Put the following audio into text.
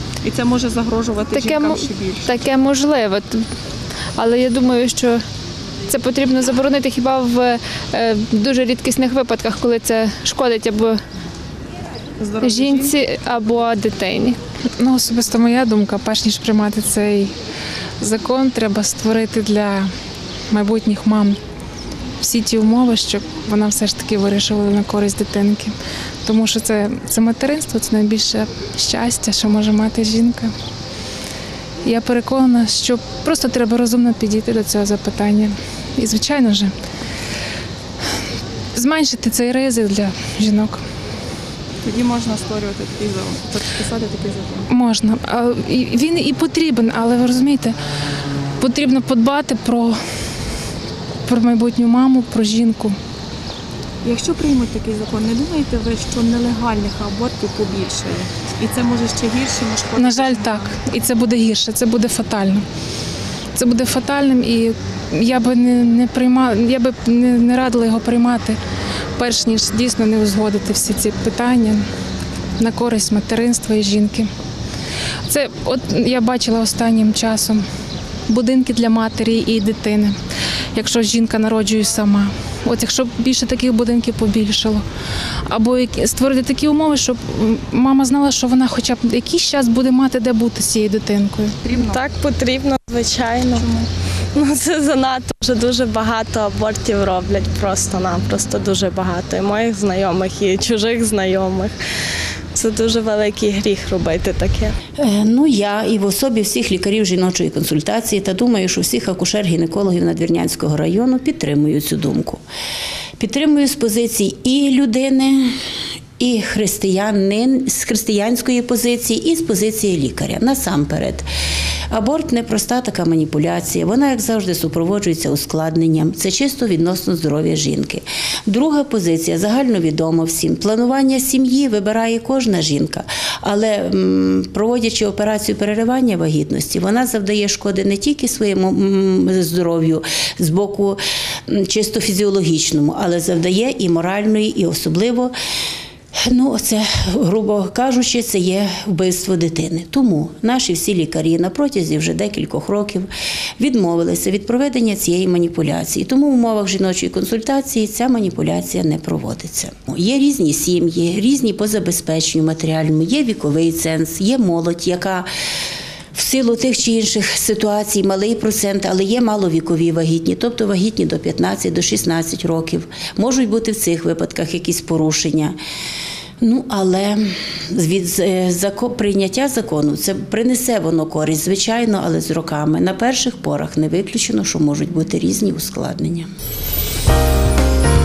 І це може загрожувати Таке, жінкам ще більше. таке можливо. Але я думаю, що це потрібно заборонити хіба в е, дуже рідкісних випадках, коли це шкодить або жінці, або дитині. Ну, особисто моя думка, перш ніж приймати цей закон, треба створити для майбутніх мам всі ті умови, щоб вона все ж таки вирішила на користь дитинки. Тому що це, це материнство, це найбільше щастя, що може мати жінка. Я переконана, що просто треба розумно підійти до цього запитання. І, звичайно ж, зменшити цей ризик для жінок. Тоді можна створювати такий закон, писати такий закон. Можна. Він і потрібен, але ви розумієте, потрібно подбати про, про майбутню маму, про жінку. Якщо приймуть такий закон, не думаєте ви, що нелегальних абортів побільшає? І це може ще гірше нашкодити? На жаль, так. І це буде гірше, це буде фатально. Це буде фатальним, і я би не, не приймала, я би не, не радила його приймати, перш ніж дійсно не узгодити всі ці питання на користь материнства і жінки. Це от я бачила останнім часом будинки для матері і дитини, якщо жінка народжує сама. От якщо б більше таких будинків побільшало, або створити такі умови, щоб мама знала, що вона хоча б якийсь час буде мати де бути з цією дитинкою. Так, потрібно, звичайно. Ну, це занадто вже дуже багато абортів роблять просто-напросто дуже багато. І моїх знайомих, і чужих знайомих. Це дуже великий гріх робити таке. Е, Ну, я і в особі всіх лікарів жіночої консультації та думаю, що всіх акушер-гінекологів Надвірнянського району підтримують цю думку. Підтримую з позицій і людини, і християнин з християнської позиції, і з позиції лікаря. Насамперед, аборт не проста така маніпуляція. Вона, як завжди, супроводжується ускладненням. Це чисто відносно здоров'я жінки. Друга позиція загальновідома всім. Планування сім'ї вибирає кожна жінка, але проводячи операцію переривання вагітності, вона завдає шкоди не тільки своєму здоров'ю з боку чисто фізіологічному, але завдає і моральної, і особливо. Ну, це, грубо кажучи, це є вбивство дитини. Тому наші всі лікарі на протязі вже декількох років відмовилися від проведення цієї маніпуляції. Тому в умовах жіночої консультації ця маніпуляція не проводиться. Є різні сім'ї, різні по забезпеченню матеріальному, є віковий ценз, є молодь, яка в силу тих чи інших ситуацій малий процент, але є маловікові вагітні, тобто вагітні до 15 до 16 років. Можуть бути в цих випадках якісь порушення. Ну, але від е, зако- прийняття закону це принесе воно користь, звичайно, але з роками. На перших порах не виключено, що можуть бути різні ускладнення.